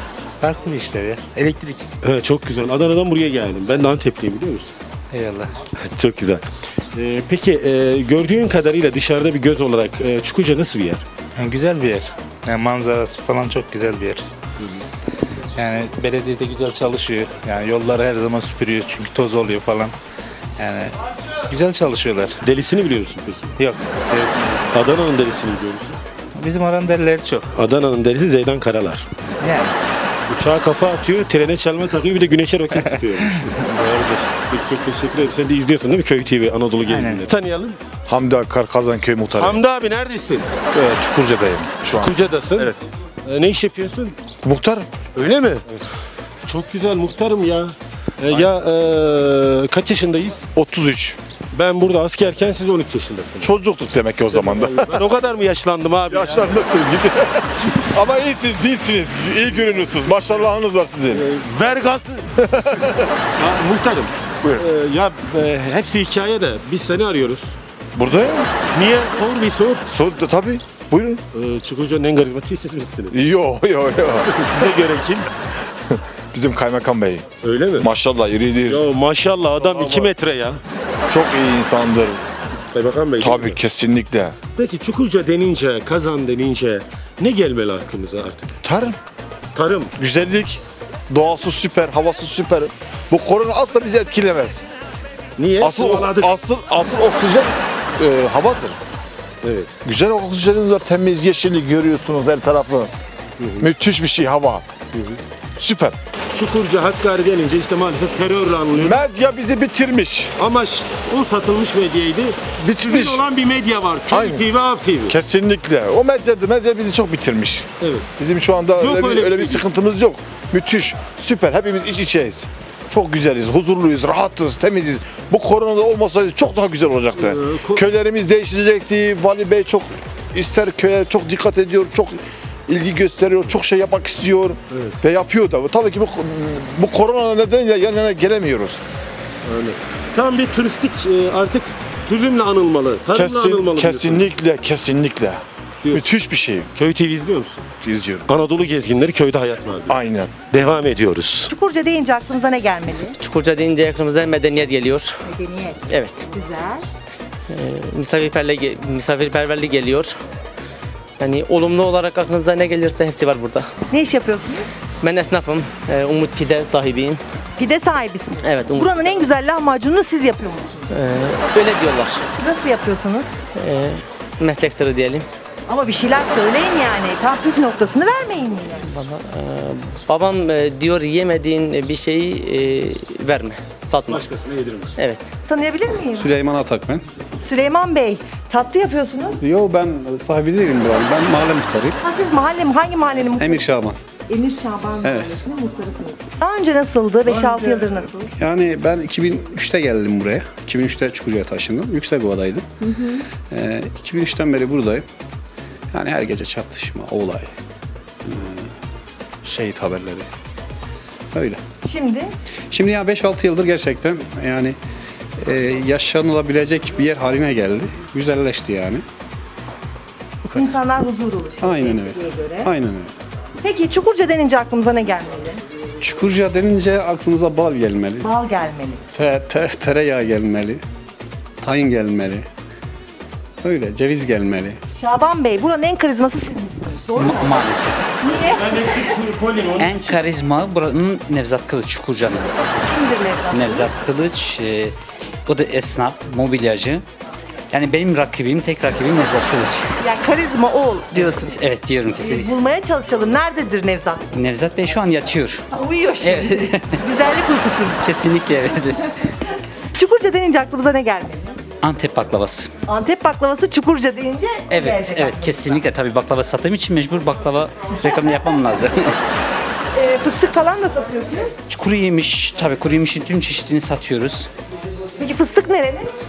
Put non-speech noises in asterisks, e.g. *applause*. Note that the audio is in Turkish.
Farklı bir işler ya. Elektrik. He, çok güzel. Adana'dan buraya geldim. Ben de Antepliyim biliyor musun? Eyvallah. *laughs* çok güzel. Ee, peki ee, gördüğün kadarıyla dışarıda bir göz olarak ee, Çukurca nasıl bir yer? Yani güzel bir yer. Yani manzarası falan çok güzel bir yer. Yani belediyede güzel çalışıyor. Yani yolları her zaman süpürüyor çünkü toz oluyor falan. Yani güzel çalışıyorlar. Delisini biliyor musun peki? Yok. Adana'nın delisini biliyor musun? Bizim oranın derileri çok. Adana'nın delisi Zeydan Karalar. Yani. Uçağa kafa atıyor, trene çelme takıyor bir de güneşe roket *laughs* sıkıyor. Doğrudur. Peki çok teşekkür ederim. Sen de izliyorsun değil mi Köy TV Anadolu Gezginleri? Tanıyalım. Hamdi Akkar Kazanköy Muhtarı. Hamdi abi neredesin? Ee, Çukurca'dayım şu an. Kurca'dasın. Evet. Ee, ne iş yapıyorsun? Muhtar Öyle mi? Çok güzel muhtarım ya. Ee, ya ee, kaç yaşındayız? 33. Ben burada askerken siz 13 yaşındasınız. Çocukluk demek ki o zaman da. Ben o kadar mı yaşlandım abi? ya? Yaşlanmışsınız gibi. *laughs* Ama iyisiniz, değilsiniz. İyi görünüyorsunuz. Maşallahınız var sizin. Ver gazı. *laughs* ha, muhtarım. Buyurun. Ee, ya e, hepsi hikaye de biz seni arıyoruz. Burada ya. Niye? Sor bir sor. Sor, da, tabii. Buyurun. Ee, Çukurca'nın en karizmatiği siz misiniz? Yo yo yo. Size göre kim? *laughs* Bizim kaymakam bey. Öyle mi? Maşallah iridir. Ya maşallah adam 2 metre ya. Çok iyi insandır. Kaymakam Bey. değil Tabii mi? kesinlikle. Peki Çukurca denince, Kazan denince ne gelmeli aklımıza artık? Tarım, Tarım. güzellik, doğası süper, havası süper. Bu korona asla bizi etkilemez. Niye? Asıl Kovaladık. asıl asıl oksijen e, havadır. Evet. Güzel oksijeniniz var, temiz yeşillik görüyorsunuz her tarafı. Müthiş bir şey hava. Süper. Çukurca Hakkari denince işte maalesef terörle anılıyor. Medya bizi bitirmiş. Ama o satılmış medyaydı. Bitirmiş. Sizin olan bir medya var. Köy Aynen. TV, Av TV. Kesinlikle. O medya, medya bizi çok bitirmiş. Evet. Bizim şu anda öyle, bir, öyle bir şey sıkıntımız yok. Müthiş, süper. Hepimiz iç içeyiz. Çok güzeliz, huzurluyuz, rahatız, temiziz. Bu koronada olmasaydı çok daha güzel olacaktı. Ee, Köylerimiz değişecekti. Vali Bey çok ister köye çok dikkat ediyor, çok ilgi gösteriyor, çok şey yapmak istiyor ve yapıyor da. Tabii ki bu, bu korona nedeniyle yan yana gelemiyoruz. Tam bir turistik e, artık turizmle anılmalı. Tarımla Kesin, anılmalı. diyorsun. kesinlikle, kesinlikle. Müthiş bir şey. Köy TV izliyor musun? İzliyorum. Anadolu gezginleri köyde hayat malzeme. Aynen. Devam ediyoruz. Çukurca deyince aklımıza ne gelmeli? Çukurca deyince aklımıza medeniyet geliyor. Medeniyet. Evet. Güzel. Misafirperverlik, misafirperverlik geliyor. Yani olumlu olarak aklınıza ne gelirse hepsi var burada. Ne iş yapıyorsunuz? Ben esnafım. e, Umut Pide sahibiyim. Pide sahibisiniz. Evet Umut. Buranın en güzel lahmacununu siz yapıyor musunuz? E, öyle diyorlar. Nasıl yapıyorsunuz? E, meslek sırrı diyelim. Ama bir şeyler söyleyin yani. Tam püf noktasını vermeyin yine. Babam e, diyor yemediğin bir şeyi e, verme, satma. Başkasına yedirme. Evet. Tanıyabilir miyim? Süleyman Atak ben. Süleyman Bey, tatlı yapıyorsunuz. Yo ben sahibi değilim buranın. Ben mahalle muhtarıyım. Ha, siz mahalle hangi mahallenin muhtarı? Emir Şaban. Emir Şaban Evet. Mahallesi'nin muhtarısınız. Daha önce nasıldı? 5-6 yıldır nasıl? Yani ben 2003'te geldim buraya. 2003'te Çukurca'ya taşındım. Yüksekova'daydım. Ee, 2003'ten beri buradayım. Yani her gece çatışma, olay, ee, şehit haberleri. Öyle. Şimdi Şimdi ya 5-6 yıldır gerçekten yani e, yaşanılabilecek bir yer haline geldi. Güzelleşti yani. insanlar huzur ulaşıyor. Aynen öyle. göre. Aynen öyle. Peki Çukurca denince aklımıza ne gelmeli? Çukurca denince aklınıza bal gelmeli. Bal gelmeli. Te, te, tereyağı gelmeli. Tayin gelmeli. Öyle ceviz gelmeli. Şaban Bey, buranın en karizması siz misiniz? Ma- maalesef. Niye? En karizma buranın Nevzat Kılıç Çukurca'nın. Kimdir Nevzat? Nevzat Kılıç, e, o da esnaf, mobilyacı. Yani benim rakibim, tek rakibim Nevzat Kılıç. Yani karizma ol diyorsun. Evet diyorum kesinlikle. Bulmaya çalışalım. Nerededir Nevzat? Nevzat Bey şu an yatıyor. Uyuyor şimdi. Evet. Güzellik uykusu. *laughs* Kesinlikle evet. Çukurca denince aklımıza ne gelmeli? Antep baklavası. Antep baklavası Çukurca deyince Evet, gelecek evet kesinlikle. Tabii baklava sattığım için mecbur baklava reklamını yapmam lazım. *laughs* Ee, fıstık falan da satıyorsunuz. kuru yemiş, tabii kuru yemişin tüm çeşidini satıyoruz. Peki fıstık nerenin?